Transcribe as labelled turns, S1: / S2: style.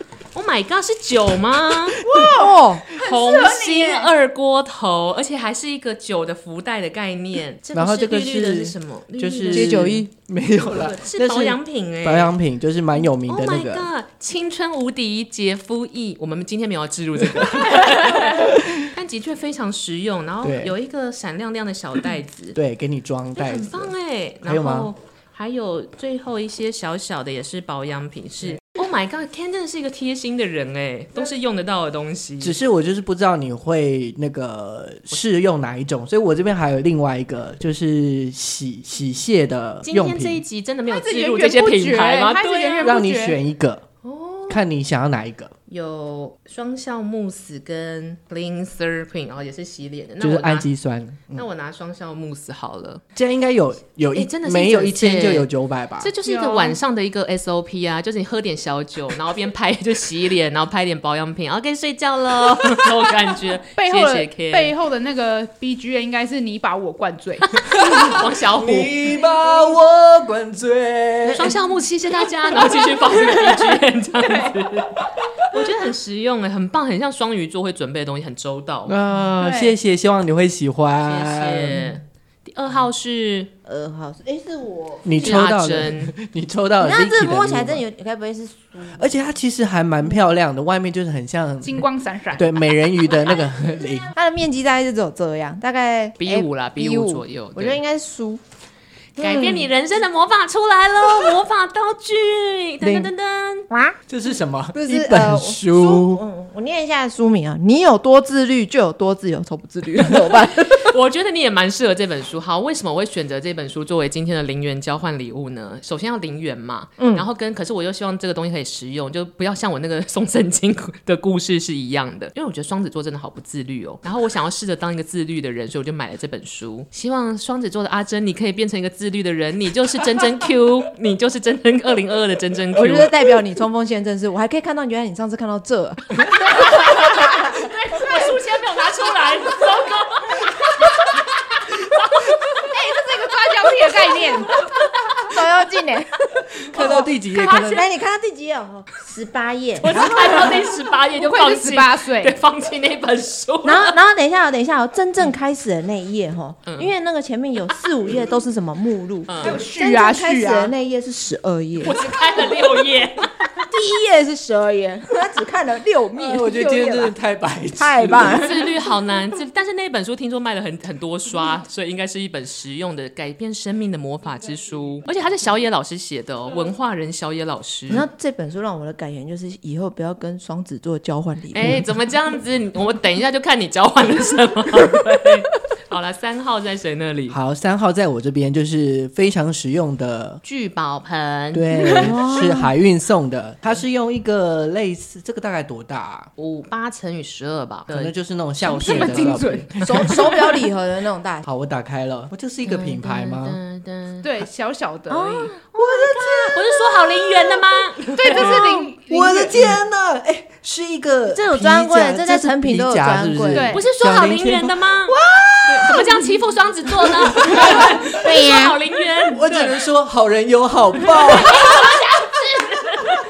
S1: ，Oh my god，是酒吗？
S2: 哦，
S1: 红心二锅头，而且还是一个酒的福袋的概念。
S3: 然后
S1: 这
S3: 这个
S1: 是绿绿的
S3: 是
S1: 是什么？绿绿
S3: 就
S1: 的
S3: 是
S2: 接 九一
S3: 没有啦，
S1: 是
S3: 那
S1: 保养品哎、
S3: 保养品，就是蛮有名
S1: Oh
S3: 的那
S1: my
S3: 个。
S1: god！青春无敌洁肤液，我们今天没有要置入这个， 但的确非常实用。然后
S3: 对
S1: 有一个闪亮亮的小袋子，
S3: 对，给你装
S1: 哎
S3: 袋
S1: 很
S3: 子
S1: 棒。哎、
S3: 还有
S1: 然
S3: 吗
S1: 后还有最后一些小小的也是保养品，是 Oh my god！Ken 真的是一个贴心的人哎、都是用得到的东西。
S3: 只是我就是不知道你会那个试用哪一种，所以我这边还有另外一个就是洗洗卸的
S1: 今
S3: 用
S1: 天这一
S3: 品，
S1: 集真的没有
S4: 他一直
S1: 置入
S4: 源
S1: 这
S4: 源
S1: 些
S4: 不
S1: 品
S4: 绝
S1: 牌吗？
S4: 他一直
S1: 对啊
S4: 源
S1: 呀、
S4: 源不
S3: 让你选一个，
S1: 哦，
S3: 看你想要哪一个。
S1: 有双效慕斯跟 Cleanser Queen，哦，也是洗脸的。那
S3: 就是
S1: 我拿
S3: 氨基酸。
S1: 那我拿双效慕斯好了，
S3: 这样应该有有一、
S1: 诶真的是
S3: 没
S1: 一
S3: 有
S1: 整
S3: 一千
S1: 件
S3: 就有九百
S4: 啊
S3: 吧？
S1: 这就是一个晚上的一个 SOP 啊，就是你喝点小 酒，然后边拍就洗脸，然后拍点保养品，然后可以睡觉喽， 这种感觉。
S4: 背后的
S1: 谢谢 K，
S4: 背后的那个 B G M 应该是你把我灌 醉，
S1: 王小虎。
S3: 你把我灌醉。
S1: 双向木，谢谢大家，然后继续放这个 BGM 这样子，我觉得很实用哎，很棒，很像双鱼座会准备的东西，很周到。
S3: 啊，
S4: 对啊
S3: 谢谢，希望你会喜欢。
S1: 谢谢。第二号是
S2: 二号是，哎，是我。
S3: 你
S1: 是
S3: 抽到
S1: 阿
S3: 了，
S1: 珍，
S3: 你抽到了。
S2: 那这摸起来真的，有，该不会是书？
S3: 而且它其实还蛮漂亮的，外面就是很像
S4: 金光闪闪。
S3: 对美人鱼的那个 领。
S2: 它的面积大概就只有这样，大概
S1: B5 啦
S2: B5
S1: B5 左右
S2: 我觉得
S1: 对
S2: 应该是书。
S1: 改
S4: 嗯
S1: 变你人生的魔法出来 喽！魔法道具，噔噔噔噔，
S3: 这是什么？
S2: 不是
S3: 一
S2: 呃
S3: 本书。
S2: 嗯，我念一下书名啊，你有多自律，就有多自 由，超不自律怎么办？
S1: 我觉得你也蛮适合这本书。好，为什么我会选择这本书作为今天的零元交换礼物呢？首先要零元嘛，
S2: 嗯
S1: 然后跟可是我又希望这个东西可以实用，就不要像我那个送圣经的故事是一样的。因为我觉得双子座真的好不自律哦。然后我想要试着当一个自律的人，所以我就买了这本书。希望双子座的阿珍，你可以变成一个自律的人，你就是真真 Q，你就是真真二零二二的真真 Q。
S2: 我觉得代表你冲锋陷阵是，我还可以看到，原来你上次看到这 啊，
S1: 我书签没有拿出来，糟糕。
S4: 这个抓交替的概念，
S2: 照妖镜呢？
S3: 看到第几页？ 看到
S2: 来，你看到第几页？哦，十八 页。
S1: 我是看到第十八页就
S4: 不愧
S1: 放
S4: 是
S1: 弃，
S4: 18岁
S1: 对，放弃那本书。
S2: 然后，然后等一下哦，等一下哦，真正开始的那一页哈，因为那个前面有四五页都是什么目录，真
S4: 续
S2: 正
S4: 啊
S2: 开始
S4: 续
S2: 的
S4: 啊，
S2: 那一页是十二页，
S1: 我只看了六页，
S2: 第一页是十二 页，他只看了六
S3: 哎
S2: 面，
S3: 我觉得今天
S2: 六页
S3: 真的
S2: 吧
S3: 太白痴，
S2: 太棒。了。
S1: 自律好难。自但是那本书听说卖了很很多 刷，所以应该是一本实用的改变生命的魔法之书。而且它是小野老师写的哦，文化人小野老师
S2: 你。
S4: 嗯
S2: 知道这本书让我的感言就是，以后不要跟双子座交换礼物。
S1: 哎、怎么这样子？你我等一下就看你交换了什么。 对好了，三号在谁那里？
S3: 好，三号在我这边就是非常实用的。
S1: 聚宝盆，，
S3: 对，是海运送的，它是用一个类似这个大概多大啊、
S1: 五八乘以十二吧。
S3: 可能
S1: 对，
S3: 就是那种相
S4: 这
S3: 片
S4: 么
S3: 的
S4: 精
S3: 照片。
S4: 准。
S2: 手手表礼盒的那种大小。
S3: 好，我打开了，我这是一个品牌吗？
S1: 噔？噔噔
S4: 对，小小的而
S1: 哦
S4: 已。
S1: 不是说好零元的吗？
S4: 对，这是零。
S1: 啊
S3: 我的
S4: 零元
S3: 天呐！哎、是一个
S2: 这有
S3: 皮
S2: 专柜
S3: 夹
S2: 这在
S3: 是
S2: 成品
S3: 皮
S2: 都有
S3: 夹
S2: 专
S3: 是不
S2: 柜
S3: 是？
S4: 对
S1: 不是说好零元的吗？哇，怎么这样欺负双子座呢？ 对呀，说好零元，
S3: 我只能说好人有好报。